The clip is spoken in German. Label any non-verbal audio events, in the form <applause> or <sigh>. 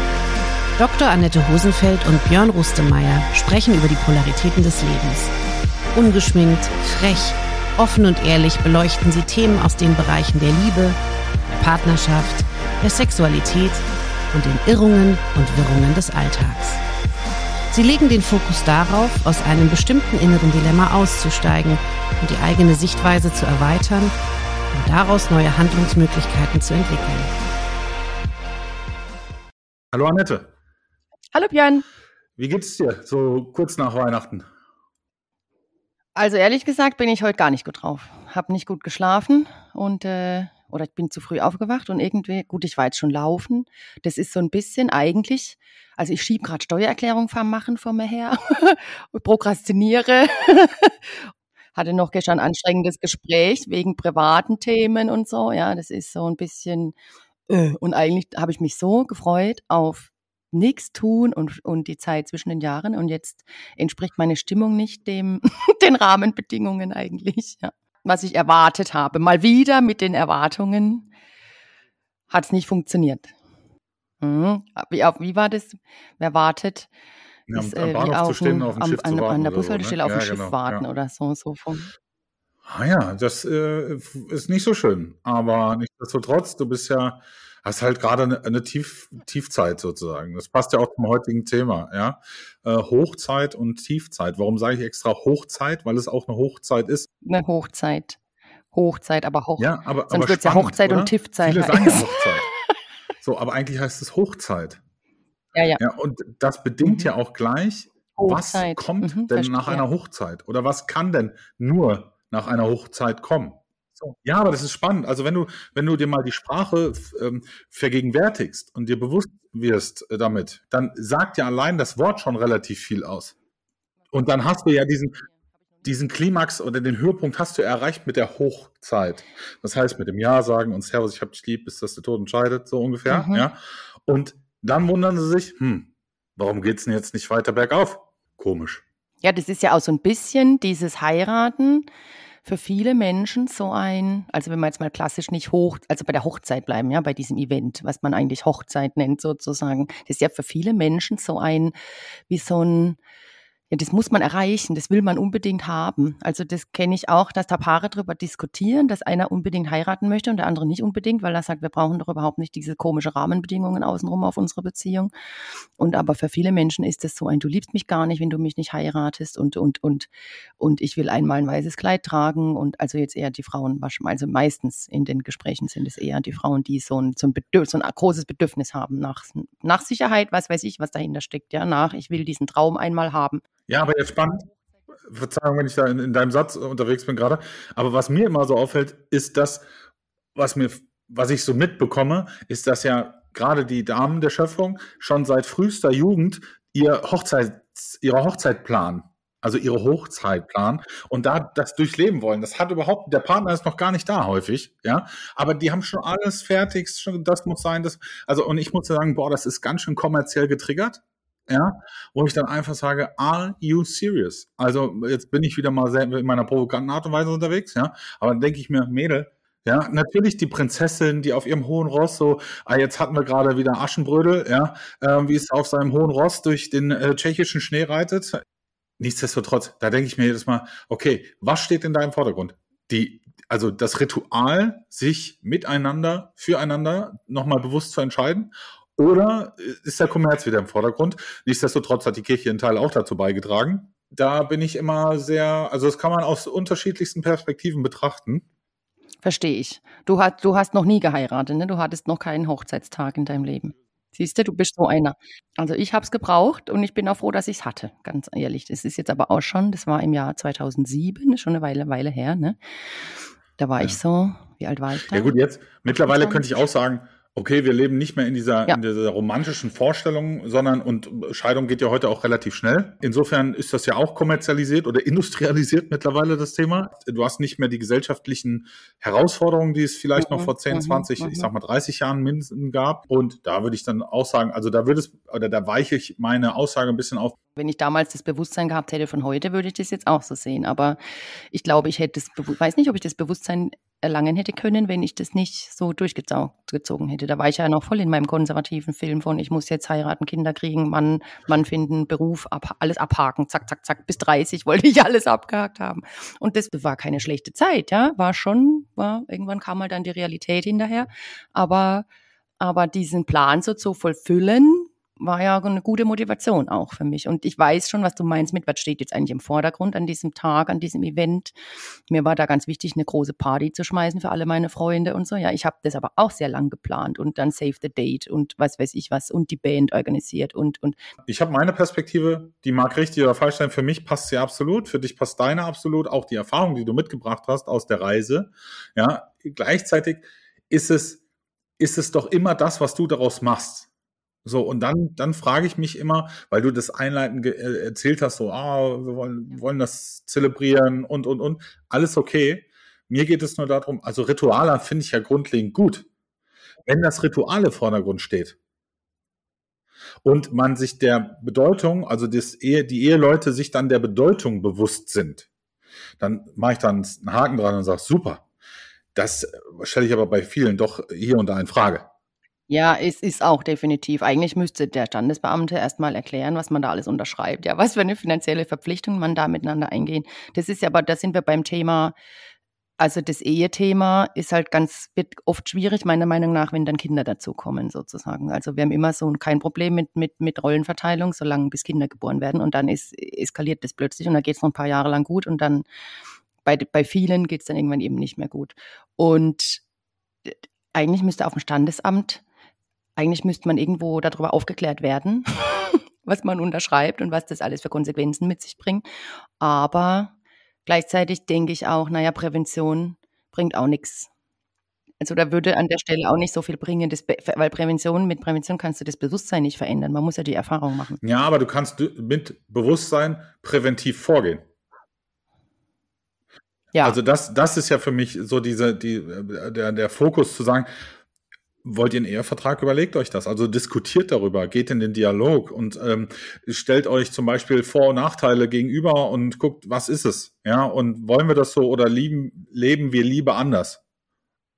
Dr. Annette Hosenfeld und Björn Rustemeyer sprechen über die Polaritäten des Lebens. Ungeschminkt, frech, offen und ehrlich beleuchten sie Themen aus den Bereichen der Liebe, der Partnerschaft, der Sexualität und den Irrungen und Wirrungen des Alltags. Sie legen den Fokus darauf, aus einem bestimmten inneren Dilemma auszusteigen und die eigene Sichtweise zu erweitern und daraus neue Handlungsmöglichkeiten zu entwickeln. Hallo Annette. Hallo Björn. Wie geht's dir so kurz nach Weihnachten? Also ehrlich gesagt bin ich heute gar nicht gut drauf. Hab nicht gut geschlafen und äh, oder ich bin zu früh aufgewacht und irgendwie, gut, ich war jetzt schon laufen. Das ist so ein bisschen eigentlich, also ich schiebe gerade Steuererklärung vom Machen vor mir her <laughs> prokrastiniere. <laughs> Hatte noch gestern ein anstrengendes Gespräch wegen privaten Themen und so. Ja, das ist so ein bisschen, äh, und eigentlich habe ich mich so gefreut auf nichts tun und, und die Zeit zwischen den Jahren. Und jetzt entspricht meine Stimmung nicht dem, <laughs> den Rahmenbedingungen eigentlich. Ja was ich erwartet habe. Mal wieder mit den Erwartungen hat es nicht funktioniert. Mhm. Wie, auf, wie war das? Wer wartet? Ja, ist, äh, am Bahnhof zu stehen, auf dem Schiff an, zu warten. An der Bushaltestelle so, ne? auf dem ja, Schiff genau, warten ja. oder so. so vom Ah ja, das äh, ist nicht so schön. Aber nichtsdestotrotz, du bist ja, hast halt gerade eine, eine Tief, Tiefzeit sozusagen. Das passt ja auch zum heutigen Thema, ja. Äh, Hochzeit und Tiefzeit. Warum sage ich extra Hochzeit? Weil es auch eine Hochzeit ist. Eine Hochzeit. Hochzeit, aber Hoch. Ja, aber, Sonst wird es ja Hochzeit oder? und Tiefzeit Viele sagen. <laughs> Hochzeit. So, aber eigentlich heißt es Hochzeit. Ja, ja. Ja, und das bedingt Mhm. ja auch gleich, Hochzeit. was kommt Mhm, denn verstehe. nach einer Hochzeit? Oder was kann denn nur nach einer Hochzeit kommen? So. Ja, aber das ist spannend. Also wenn du, wenn du dir mal die Sprache ähm, vergegenwärtigst und dir bewusst wirst äh, damit, dann sagt ja allein das Wort schon relativ viel aus. Und dann hast du ja diesen, diesen Klimax oder den Höhepunkt hast du erreicht mit der Hochzeit. Das heißt, mit dem Ja sagen und Servus, ich hab dich lieb, bis das der Tod entscheidet, so ungefähr. Mhm. Ja. Und dann wundern sie sich, hm, warum geht's denn jetzt nicht weiter bergauf? Komisch. Ja, das ist ja auch so ein bisschen dieses Heiraten für viele Menschen so ein, also wenn wir jetzt mal klassisch nicht hoch, also bei der Hochzeit bleiben, ja, bei diesem Event, was man eigentlich Hochzeit nennt sozusagen, das ist ja für viele Menschen so ein, wie so ein, ja, das muss man erreichen, das will man unbedingt haben. Also das kenne ich auch, dass da Paare drüber diskutieren, dass einer unbedingt heiraten möchte und der andere nicht unbedingt, weil er sagt, wir brauchen doch überhaupt nicht diese komische Rahmenbedingungen außenrum auf unsere Beziehung. Und aber für viele Menschen ist es so ein, du liebst mich gar nicht, wenn du mich nicht heiratest und, und, und, und ich will einmal ein weißes Kleid tragen und also jetzt eher die Frauen, also meistens in den Gesprächen sind es eher die Frauen, die so ein, so ein, Bedürf, so ein großes Bedürfnis haben nach, nach Sicherheit, was weiß ich, was dahinter steckt, ja, nach, ich will diesen Traum einmal haben. Ja, aber jetzt spannend. Verzeihung, wenn ich da in, in deinem Satz unterwegs bin gerade. Aber was mir immer so auffällt, ist das, was mir, was ich so mitbekomme, ist, dass ja gerade die Damen der Schöpfung schon seit frühester Jugend ihr Hochzeit, ihre Hochzeit planen. Also ihre Hochzeit planen und da das durchleben wollen. Das hat überhaupt, der Partner ist noch gar nicht da häufig, ja. Aber die haben schon alles fertig, schon, das muss sein, das, also, und ich muss sagen, boah, das ist ganz schön kommerziell getriggert ja, wo ich dann einfach sage, are you serious? Also jetzt bin ich wieder mal in meiner provokanten Art und Weise unterwegs, ja, aber dann denke ich mir, Mädel, ja, natürlich die Prinzessin, die auf ihrem hohen Ross so, ah, jetzt hatten wir gerade wieder Aschenbrödel, ja, äh, wie es auf seinem hohen Ross durch den äh, tschechischen Schnee reitet. Nichtsdestotrotz, da denke ich mir jedes Mal, okay, was steht in deinem Vordergrund? Die, also das Ritual, sich miteinander, füreinander nochmal bewusst zu entscheiden oder ist der Kommerz wieder im Vordergrund? Nichtsdestotrotz hat die Kirche einen Teil auch dazu beigetragen. Da bin ich immer sehr, also das kann man aus unterschiedlichsten Perspektiven betrachten. Verstehe ich. Du, hast, du hast noch nie geheiratet, ne? Du hattest noch keinen Hochzeitstag in deinem Leben. Siehst du, du bist so einer. Also ich habe es gebraucht und ich bin auch froh, dass ich es hatte, ganz ehrlich. Das ist jetzt aber auch schon, das war im Jahr 2007, schon eine Weile, Weile her, ne? Da war Ja. ich so, wie alt war ich da? Ja gut, jetzt mittlerweile 28. könnte ich auch sagen, okay, wir leben nicht mehr in dieser, ja. in dieser romantischen Vorstellung, sondern und Scheidung geht ja heute auch relativ schnell. Insofern ist das ja auch kommerzialisiert oder industrialisiert mittlerweile das Thema. Du hast nicht mehr die gesellschaftlichen Herausforderungen, die es vielleicht mhm. noch vor 10, 20, mhm. ich sag mal 30 Jahren mindestens gab. Und da würde ich dann auch sagen, also da würde es, oder da weiche ich meine Aussage ein bisschen auf. Wenn ich damals das Bewusstsein gehabt hätte von heute, würde ich das jetzt auch so sehen. Aber ich glaube, ich hätte das, weiß nicht, ob ich das Bewusstsein erlangen hätte können, wenn ich das nicht so durchgezogen hätte. Da war ich ja noch voll in meinem konservativen Film von, ich muss jetzt heiraten, Kinder kriegen, Mann, Mann finden, Beruf, ab, alles abhaken, zack, zack, zack, bis 30 wollte ich <laughs> alles abgehakt haben. Und das war keine schlechte Zeit, ja, war schon, war, irgendwann kam mal dann die Realität hinterher, aber, aber diesen Plan so zu vollfüllen, war ja eine gute Motivation auch für mich. Und ich weiß schon, was du meinst mit, was steht jetzt eigentlich im Vordergrund an diesem Tag, an diesem Event. Mir war da ganz wichtig, eine große Party zu schmeißen für alle meine Freunde und so. Ja, ich habe das aber auch sehr lang geplant und dann Save the Date und was weiß ich was und die Band organisiert und und. Ich habe meine Perspektive, die mag richtig oder falsch sein. Für mich passt sie absolut, für dich passt deine absolut. Auch die Erfahrung, die du mitgebracht hast aus der Reise. Ja, gleichzeitig ist es ist es doch immer das, was du daraus machst. So, und dann, dann frage ich mich immer, weil du das einleitend äh, erzählt hast, so, ah, wir wollen, wollen das zelebrieren und, und, und, alles okay. Mir geht es nur darum, also Rituale finde ich ja grundlegend gut. Wenn das Ritual im Vordergrund steht und man sich der Bedeutung, also das Ehe, die Eheleute sich dann der Bedeutung bewusst sind, dann mache ich dann einen Haken dran und sage, super. Das stelle ich aber bei vielen doch hier und da in Frage. Ja, es ist auch definitiv. Eigentlich müsste der Standesbeamte erstmal erklären, was man da alles unterschreibt. Ja, was für eine finanzielle Verpflichtung man da miteinander eingehen. Das ist ja, aber da sind wir beim Thema, also das Ehethema ist halt ganz, wird oft schwierig, meiner Meinung nach, wenn dann Kinder dazukommen, sozusagen. Also wir haben immer so kein Problem mit, mit, mit Rollenverteilung, solange bis Kinder geboren werden. Und dann ist, eskaliert das plötzlich und dann geht es noch ein paar Jahre lang gut und dann bei, bei vielen geht es dann irgendwann eben nicht mehr gut. Und eigentlich müsste auf dem Standesamt eigentlich müsste man irgendwo darüber aufgeklärt werden, <laughs> was man unterschreibt und was das alles für Konsequenzen mit sich bringt. Aber gleichzeitig denke ich auch, naja, Prävention bringt auch nichts. Also da würde an der Stelle auch nicht so viel bringen, das, weil Prävention, mit Prävention kannst du das Bewusstsein nicht verändern. Man muss ja die Erfahrung machen. Ja, aber du kannst mit Bewusstsein präventiv vorgehen. Ja. Also das, das ist ja für mich so diese, die, äh, der, der Fokus zu sagen, Wollt ihr einen Ehevertrag? Überlegt euch das. Also diskutiert darüber, geht in den Dialog und ähm, stellt euch zum Beispiel Vor- und Nachteile gegenüber und guckt, was ist es? Ja, und wollen wir das so oder lieben, leben wir Liebe anders?